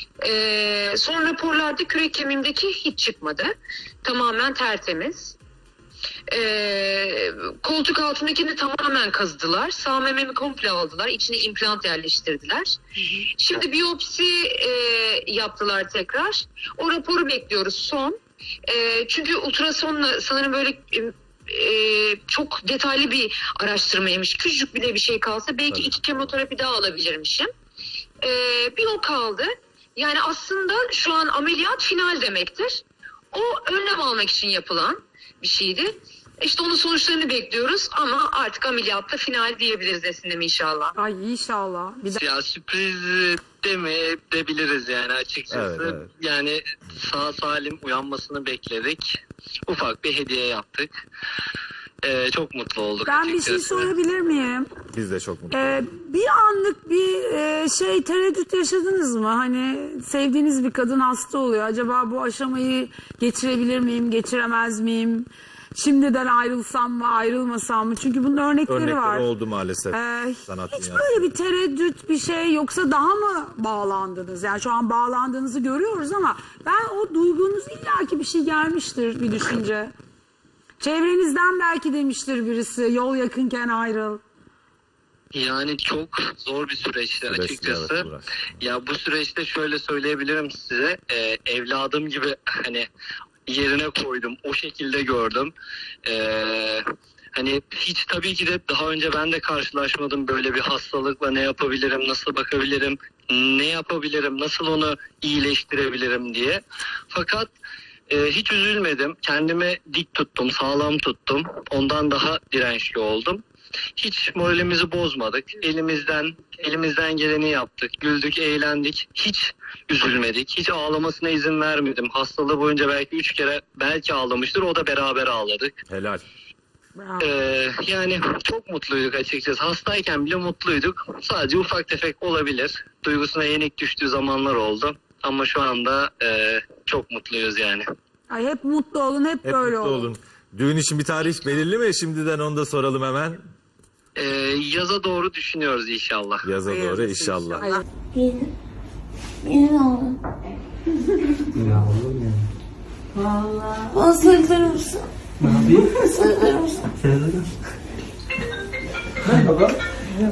Ee, son raporlarda kürek kemiğimdeki hiç çıkmadı. Tamamen tertemiz. Ee, koltuk altındakini tamamen kazıdılar. Sağ mememi komple aldılar. İçine implant yerleştirdiler. Şimdi biyopsi e, yaptılar tekrar. O raporu bekliyoruz son. E, çünkü ultrasonla sanırım böyle e, çok detaylı bir araştırmaymış. Küçücük bile bir şey kalsa belki Tabii. iki kemoterapi daha alabilirmişim. E, bir o kaldı. Yani aslında şu an ameliyat final demektir. O önlem almak için yapılan bir şeydi. İşte onun sonuçlarını bekliyoruz ama artık ameliyatta final diyebiliriz Esin'im inşallah. Ay inşallah. Bir de Ya sürpriz demeyebiliriz yani açıkçası. Evet, evet. Yani sağ salim uyanmasını bekledik. Ufak bir hediye yaptık. Ee, çok mutlu olduk ben bir açıkçası. şey sorabilir miyim? Biz de çok mutluyuz. Ee, bir anlık bir e, şey tereddüt yaşadınız mı? Hani sevdiğiniz bir kadın hasta oluyor. Acaba bu aşamayı geçirebilir miyim, geçiremez miyim? Şimdiden ayrılsam mı, ayrılmasam mı? Çünkü bunun örnekleri, Örnekleri var. oldu maalesef. Ee, sanat hiç dünyasında. böyle bir tereddüt bir şey yoksa daha mı bağlandınız? Yani şu an bağlandığınızı görüyoruz ama ben o duygunuz illaki bir şey gelmiştir bir düşünce. Çevrenizden belki demiştir birisi yol yakınken ayrıl. Yani çok zor bir süreçti Süreçti, açıkçası. evet, Burak. ya bu süreçte şöyle söyleyebilirim size. Ee, evladım gibi hani yerine koydum. O şekilde gördüm. Ee, hani hiç tabii ki de daha önce ben de karşılaşmadım böyle bir hastalıkla ne yapabilirim, nasıl bakabilirim, ne yapabilirim, nasıl onu iyileştirebilirim diye. Fakat e, hiç üzülmedim. Kendimi dik tuttum, sağlam tuttum. Ondan daha dirençli oldum. Hiç moralimizi bozmadık. Elimizden elimizden geleni yaptık. Güldük, eğlendik. Hiç üzülmedik. Hiç ağlamasına izin vermedim. Hastalığı boyunca belki üç kere belki ağlamıştır. O da beraber ağladık. Helal. Ee, yani çok mutluyduk açıkçası. Hastayken bile mutluyduk. Sadece ufak tefek olabilir. Duygusuna yenik düştüğü zamanlar oldu. Ama şu anda e, çok mutluyuz yani. Ay hep mutlu olun, hep, Hep böyle mutlu olun. olun. Düğün için bir tarih belirli mi? Şimdiden onu da soralım hemen. Ee, yaza doğru düşünüyoruz inşallah. Yaza doğru inşallah. inşallah. Benim, benim oğlum. Ya oğlum ya. Vallahi. Bana sarılır mısın? Ne yapayım? Sarılır mısın? Sevdim. Hay baba.